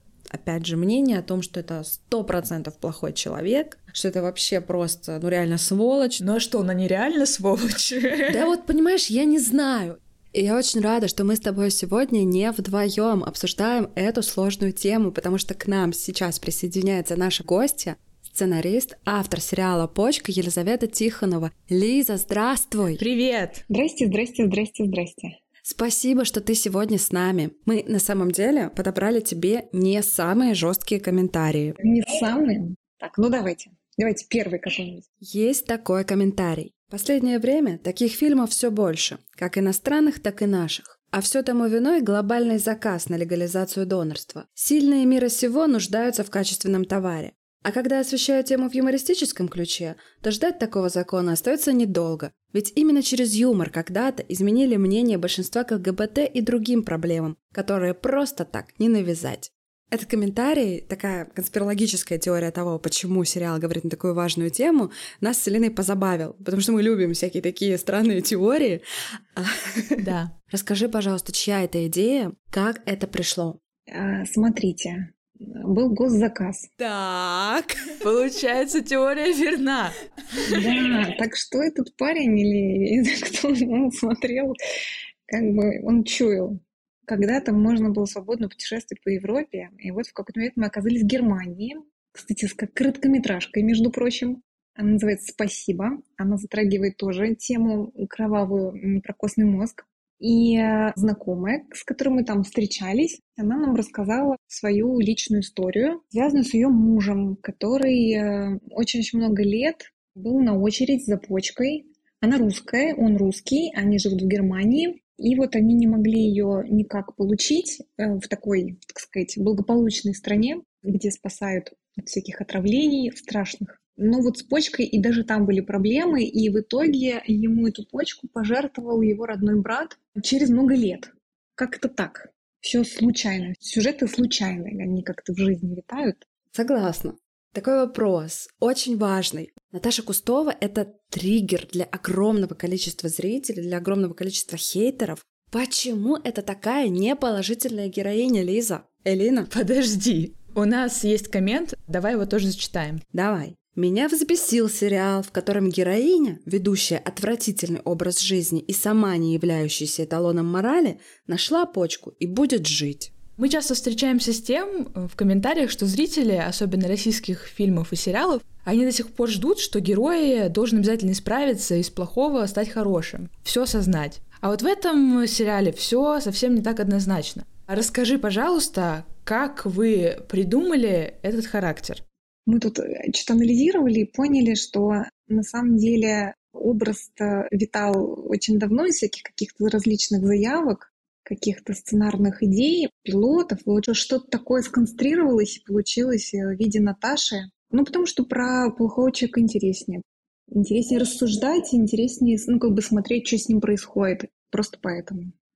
опять же, мнение о том, что это сто процентов плохой человек, что это вообще просто, ну, реально сволочь. Ну а что, она нереально сволочь? Да вот, понимаешь, я не знаю. И я очень рада, что мы с тобой сегодня не вдвоем обсуждаем эту сложную тему, потому что к нам сейчас присоединяется наша гостья, сценарист, автор сериала «Почка» Елизавета Тихонова. Лиза, здравствуй! Привет! Здрасте, здрасте, здрасте, здрасте. Спасибо, что ты сегодня с нами. Мы на самом деле подобрали тебе не самые жесткие комментарии. Не самые? Так, ну давайте. Давайте первый какой-нибудь. Есть такой комментарий. Последнее время таких фильмов все больше, как иностранных, так и наших. А все тому виной глобальный заказ на легализацию донорства. Сильные мира сего нуждаются в качественном товаре. А когда освещают тему в юмористическом ключе, то ждать такого закона остается недолго. Ведь именно через юмор когда-то изменили мнение большинства к ЛГБТ и другим проблемам, которые просто так не навязать. Этот комментарий, такая конспирологическая теория того, почему сериал говорит на такую важную тему, нас с Еленой позабавил, потому что мы любим всякие такие странные теории. Да. Расскажи, пожалуйста, чья это идея, как это пришло? А, смотрите, был госзаказ. Так, получается, теория верна. Да, так что этот парень или кто он смотрел, как бы он чуял, когда-то можно было свободно путешествовать по Европе, и вот в какой-то момент мы оказались в Германии, кстати, с короткометражкой, между прочим. Она называется «Спасибо». Она затрагивает тоже тему кровавую, про костный мозг. И э, знакомая, с которой мы там встречались, она нам рассказала свою личную историю, связанную с ее мужем, который э, очень-очень много лет был на очередь за почкой. Она русская, он русский, они живут в Германии. И вот они не могли ее никак получить э, в такой, так сказать, благополучной стране, где спасают от всяких отравлений страшных. Но вот с почкой и даже там были проблемы, и в итоге ему эту почку пожертвовал его родной брат через много лет. Как это так? Все случайно. Сюжеты случайные, они как-то в жизни витают. Согласна. Такой вопрос, очень важный. Наташа Кустова — это триггер для огромного количества зрителей, для огромного количества хейтеров. Почему это такая неположительная героиня, Лиза? Элина? Подожди, у нас есть коммент, давай его тоже зачитаем. Давай. Меня взбесил сериал, в котором героиня, ведущая отвратительный образ жизни и сама не являющаяся эталоном морали, нашла почку и будет жить. Мы часто встречаемся с тем э, в комментариях, что зрители, особенно российских фильмов и сериалов, они до сих пор ждут, что герой должен обязательно исправиться из плохого стать хорошим, все осознать. А вот в этом сериале все совсем не так однозначно. Расскажи, пожалуйста, как вы придумали этот характер? Мы тут э, что-то анализировали и поняли, что на самом деле образ витал очень давно из всяких каких-то различных заявок, каких-то сценарных идей, пилотов. Вот что-то такое сконструировалось и получилось э, в виде Наташи. Ну, потому что про плохого человека интереснее. Интереснее рассуждать, интереснее, ну, как бы смотреть, что с ним происходит. Просто поэтому.